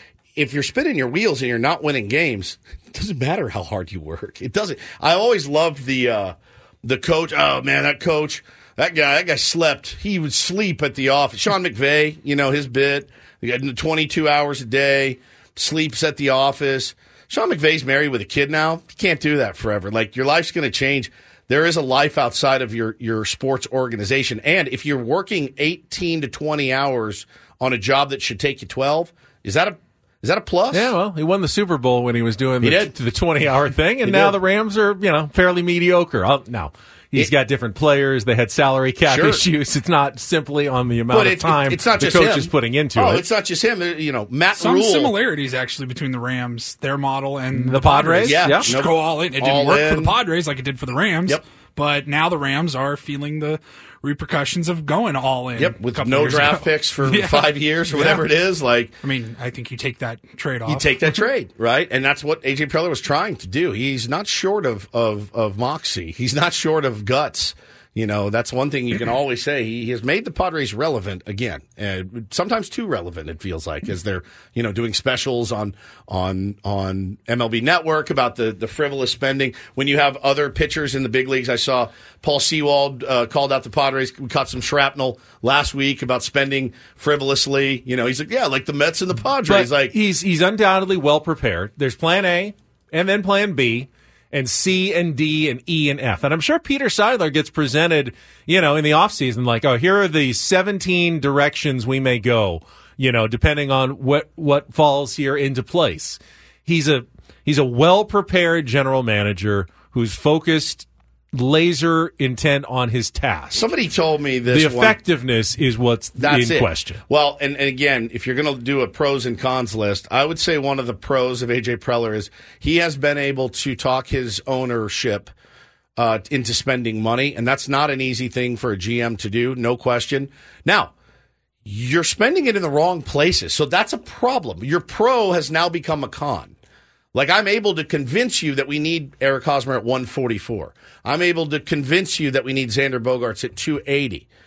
If you're spinning your wheels and you're not winning games, it doesn't matter how hard you work. It doesn't. I always loved the uh, the coach. Oh man, that coach, that guy, that guy slept. He would sleep at the office. Sean McVay, you know his bit. He got 22 hours a day, sleeps at the office. Sean McVay's married with a kid now. You can't do that forever. Like your life's going to change. There is a life outside of your your sports organization, and if you're working 18 to 20 hours on a job that should take you 12, is that a is that a plus? Yeah, well, he won the Super Bowl when he was doing He the, did. the 20 hour thing, and He now did. the Rams are, you know, fairly mediocre. Oh, now, he's It- got different players. They had salary cap Sure. issues. It's not simply on the amount But of it's, time it's not the just coach him. is putting into it. oh, it. it's not just him. Uh, you know, Matt Some Rule. similarities actually between the Rams, their model, and The Padres? Yeah. Just Nope. go all in. It didn't All work for the Padres like it did for the Rams. Yep. But now the Rams are feeling the repercussions of going all in. Yep, with no draft ago. picks for Yeah. five years or whatever Yeah. it is. Like I mean, I think you take that trade off. you take that trade, right? And that's what AJ Preller was trying to do. He's not short of of, of moxie. He's not short of guts. You know, that's one thing you can always say. He has made the Padres relevant again, uh, sometimes too relevant. It feels like as they're you know doing specials on on on MLB Network about the the frivolous spending. When you have other pitchers in the big leagues, I saw Paul Sewald uh, called out the Padres. We caught some shrapnel last week about spending frivolously. You know, he's like, yeah, like the Mets and the Padres. But like he's he's undoubtedly well prepared. There's plan A and then plan B and C and D and E and F. And I'm sure Peter Seidler gets presented, you know, in the offseason like, oh, here are the 17 directions we may go, you know, depending on what what falls here into place. He's a he's a well prepared general manager who's focused laser intent on his task. Somebody told me this. the one- effectiveness is what's That's in it. question. Well, and, and again, if you're going to do a pros and cons list, I would say one of the pros of AJ Preller is he has been able to talk his ownership uh, into spending money, and that's not an easy thing for a GM to do, no question. Now, you're spending it in the wrong places, so that's a problem. Your pro has now become a con. Like I'm able to convince you that we need Eric Hosmer at 144. I'm able to convince you that we need Xander Bogaerts at 280.